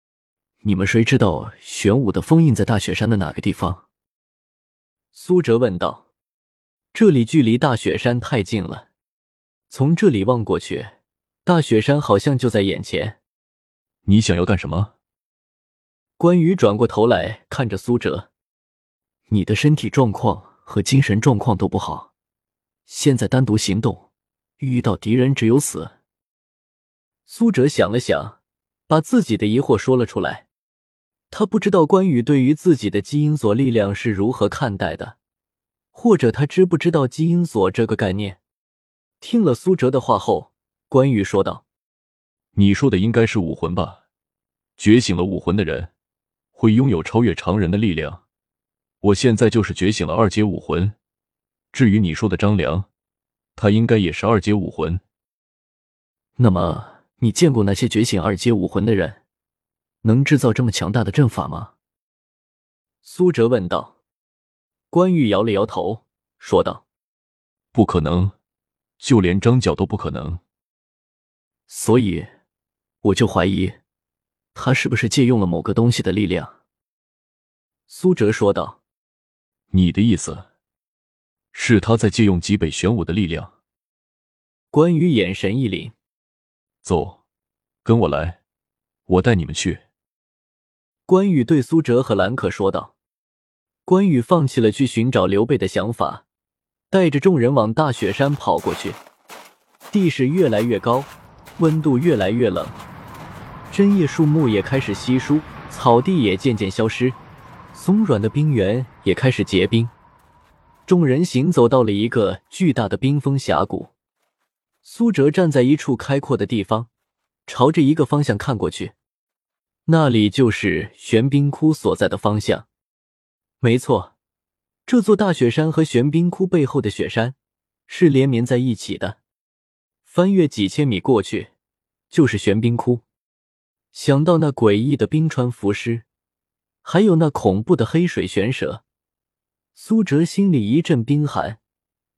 你们谁知道玄武的封印在大雪山的哪个地方？苏哲问道。这里距离大雪山太近了，从这里望过去，大雪山好像就在眼前。你想要干什么？关羽转过头来看着苏哲，你的身体状况和精神状况都不好，现在单独行动，遇到敌人只有死。苏哲想了想，把自己的疑惑说了出来。他不知道关羽对于自己的基因锁力量是如何看待的，或者他知不知道基因锁这个概念。听了苏哲的话后，关羽说道：“你说的应该是武魂吧？觉醒了武魂的人会拥有超越常人的力量。我现在就是觉醒了二阶武魂。至于你说的张良，他应该也是二阶武魂。那么？”你见过那些觉醒二阶武魂的人，能制造这么强大的阵法吗？苏哲问道。关羽摇了摇头，说道：“不可能，就连张角都不可能。所以，我就怀疑，他是不是借用了某个东西的力量？”苏哲说道。“你的意思，是他在借用极北玄武的力量？”关羽眼神一凛。走，跟我来，我带你们去。关羽对苏哲和兰可说道。关羽放弃了去寻找刘备的想法，带着众人往大雪山跑过去。地势越来越高，温度越来越冷，针叶树木也开始稀疏，草地也渐渐消失，松软的冰原也开始结冰。众人行走到了一个巨大的冰封峡谷。苏哲站在一处开阔的地方，朝着一个方向看过去，那里就是玄冰窟所在的方向。没错，这座大雪山和玄冰窟背后的雪山是连绵在一起的。翻越几千米过去，就是玄冰窟。想到那诡异的冰川浮尸，还有那恐怖的黑水玄蛇，苏哲心里一阵冰寒。